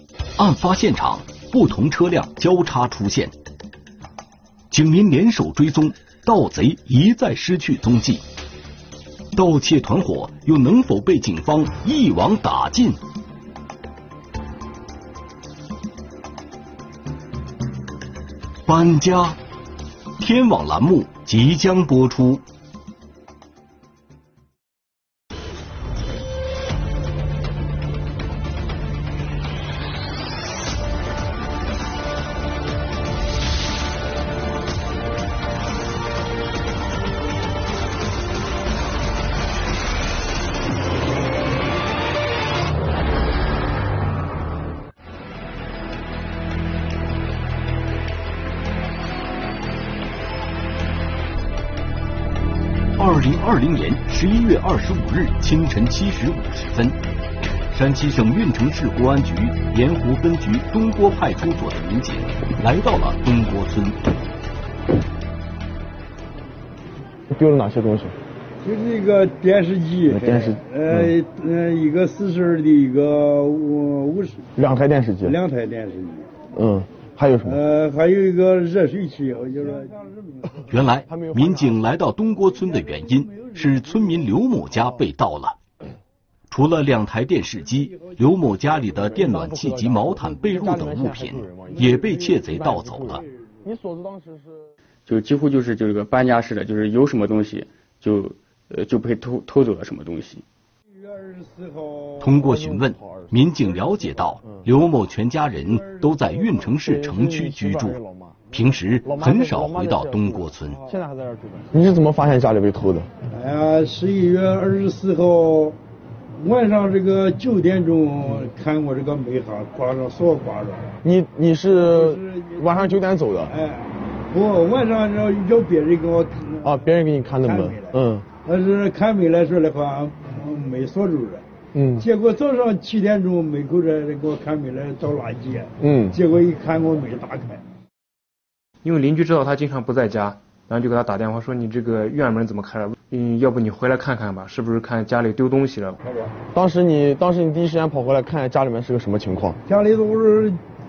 案发现场不同车辆交叉出现，警民联手追踪，盗贼一再失去踪迹。盗窃团伙又能否被警方一网打尽？搬家，天网栏目即将播出。二零二零年十一月二十五日清晨七时五十分，山西省运城市公安局盐湖分局东郭派出所的民警来到了东郭村。丢了哪些东西？就是一个电视机，电视，呃呃，一个四十的，一个五五十。两台电视机。两台电视机。嗯。还有什么？呃，还有一个热水器，我就说。原来民警来到东郭村的原因是村民刘某家被盗了。除了两台电视机，刘某家里的电暖气及毛毯、被褥等物品也被窃贼盗走了。你锁子当时是？就几乎就是就是个搬家似的，就是有什么东西就呃就被偷偷走了什么东西。通过询问，民警了解到刘某全家人都在运城市城区居住，平时很少回到东郭村。现在还在这住你是怎么发现家里被偷的？哎呀，十一月二十四号晚上这个九点钟，看我这个门哈挂上锁挂上。你你是晚上九点走的？哎，我晚上要要别人给我啊，别人给你看的门，嗯，但是开门来说的话。没锁住着，嗯，结果早上七点钟门口这给我开门来倒垃圾，嗯，结果一看我没打开，因为邻居知道他经常不在家，然后就给他打电话说你这个院门怎么开了？嗯，要不你回来看看吧，是不是看家里丢东西了？当时你当时你第一时间跑回来看家里面是个什么情况？家里都是。